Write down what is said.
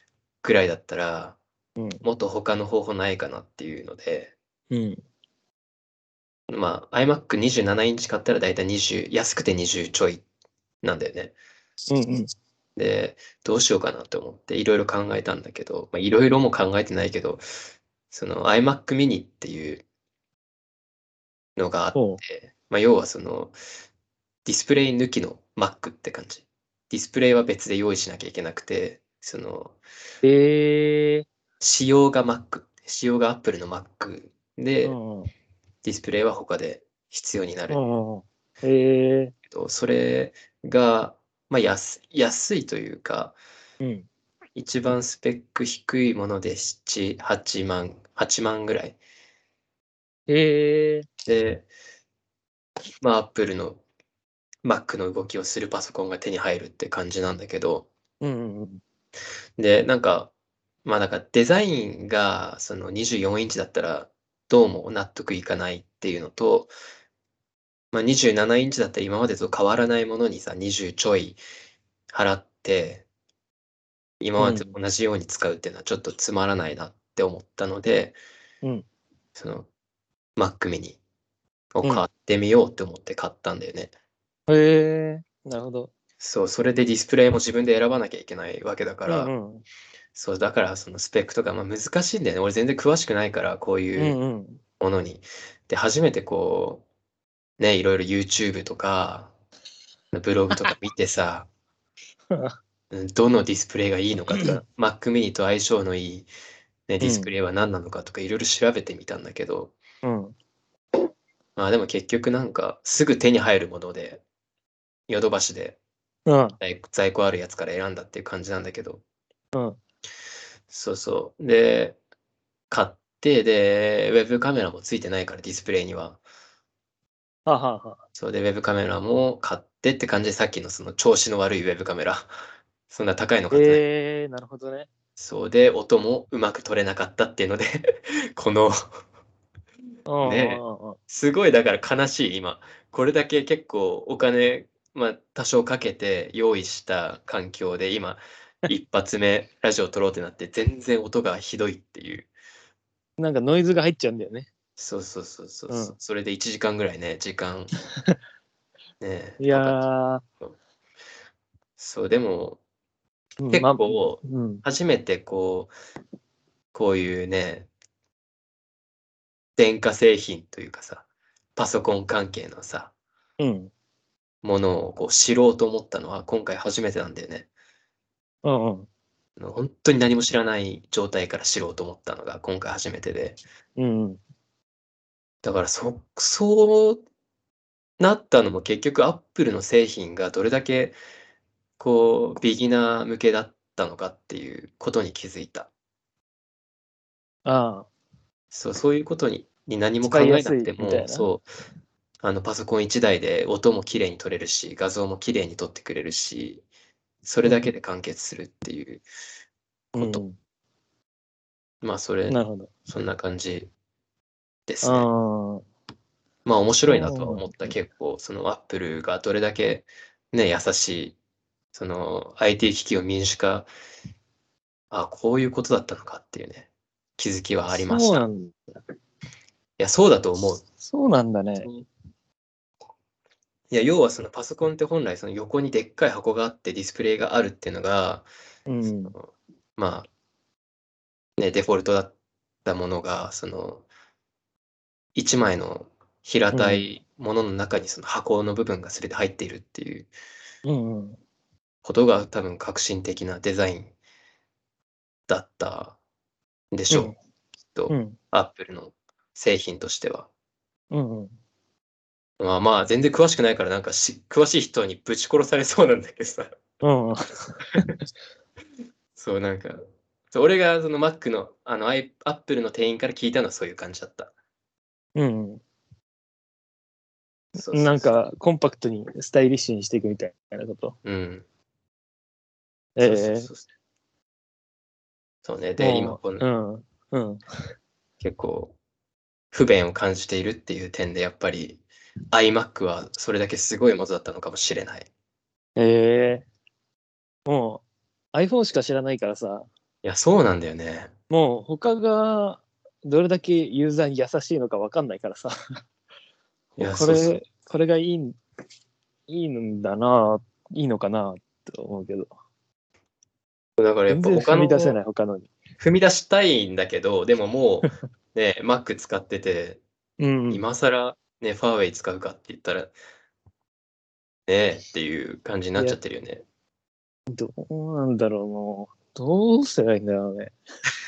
くらいだったら、うんもっと他の方法ないかなっていうので、うん。まあ、iMac27 インチ買ったら大体20、安くて20ちょいなんだよね。うんうん。で、どうしようかなと思っていろいろ考えたんだけど、まあいろいろも考えてないけど、その iMac mini っていうのがあっそて、まあ、要はそのディスプレイ抜きの Mac って感じ。ディスプレイは別で用意しなきゃいけなくて、そのう。ええ仕様が Mac、仕様が Apple の Mac で、うんうんディスプレイは他で必要になる。うんうん。えええっとそれが、まあ、安安いというか、うん。一番スペック低いもので7、8万、8万ぐらい。ええで、まあ、Apple の Mac の動きをするパソコンが手に入るって感じなんだけど、うんうんうん。で、なんか、まあ、なんかデザインがその24インチだったら、どうも納得いかないっていうのと、まあ、27インチだったら今までと変わらないものにさ、20ちょい払って、今までと同じように使うっていうのはちょっとつまらないなって思ったので、うんその Mac mini を買ってみようって思って買ったんだよね。ええなるほど。そう、それでディスプレイも自分で選ばなきゃいけないわけだから、うんうんそう、だからそのスペックとか、まあ、難しいんだよね。俺全然詳しくないから、こうういうんうん。ものに。で、初めてこう、ね、いろいろ YouTube とか、ブログと か見てさ、うんどのディスプレイがいいのかとか、Mac mini と相性のいいね、ディスプレイは何なのかとかいろいろ調べてみたんだけど、うん。まあでも結局なんかすぐ手に入るもので、ヨドバシでうん。在在庫あるやつから選んだっていう感じなんだけど。うんそうそう。で、買って、で、ウェブカメラもついてないから、ディスプレイには。ははは。そうで、ウェブカメラも買ってって感じで、さっきのその調子の悪いウェブカメラ。そんな高いの買ってない。えー、なるほどね。そうで、音もうまく取れなかったっていうので、 この、うん。ねえうんうんうんすごいだから悲しい、今。これだけ結構お金、まあ、多少かけて用意した環境で、 今、一発目、ラジオ撮ろうってなって、全然音がひどいっていう。なんかノイズが入っちゃうんだよね。そうそうそうそう。うんそれで1時間ぐらいね、時間。ねえいやかかっー、そう、でも、うん結まあ構、うん。初めてこう、こういうね、電化製品というかさ、パソコン関係のさ、うん。ものをこう知ろうと思ったのは今回初めてなんだよね。うんうん。あの本当に何も知らない状態から知ろうと思ったのが今回初めてで。うんうん。だからそ、そうなったのも結局アップルの製品がどれだけこう、ビギナー向けだったのかっていうことに気づいた。あそう、そういうことにに何も考えなくて使いやすいみたいも、なそう、あのパソコン1台で音も綺麗に撮れるし、画像も綺麗に撮ってくれるし、それだけで完結するっていう、あ。ことまあそれ、なるほど。そんな感じですね。あまあ面白いなとは思った、結構、そのアップルがどれだけね、優しい、その IT 機器を民主化、あ、こういうことだったのかっていうね、気づきはあ。ありましそうた。いなんや、そうだと思う。そうなんだね。いや、要はそのパソコンって本来その横にでっかい箱があってディスプレイがあるっていうのが、うん。まあ、ね、デフォルトだったものが、その、一枚の平たいものの中にその箱の部分が全て入っているっていううんうん。ことが多分革新的なデザインだったんでしょう。うんきっと、うん。アップルの製品としては。うんうん。まあまあ、全然詳しくないから、なんかし、詳しい人にぶち殺されそうなんだけどさ。 うんうん。そう、なんか、そう俺がその Mac の、あの、アイアップルの店員から聞いたのはそういう感じだった。うん。そううんそうなんか、コンパクトにスタイリッシュにしていくみたいなこと。うん。ええそうそうそうそうそうね。で、今この、うん。うん。結構、不便を感じているっていう点で、やっぱり iMac はそれだけすごいものだったのかもしれない。いええもう、iPhone しか知らないからさ、や、そうなんだよね。もう他がどれだけユーザーに優しいのか分かんないからさ、いやこそうそうれ、これがいいん、いいんだな、いいのかな、と思うけど、だからや全っぱ然他踏のみ出せない、他のに。踏み出したいんだけど、でもも う、ね、Mac 使ってて、うんうん。今更ね、ファーウェイ使うかって言ったら、ねえっていう感じになっちゃってるよね。どうなんだろう、もう。どうすればいいんだろうね。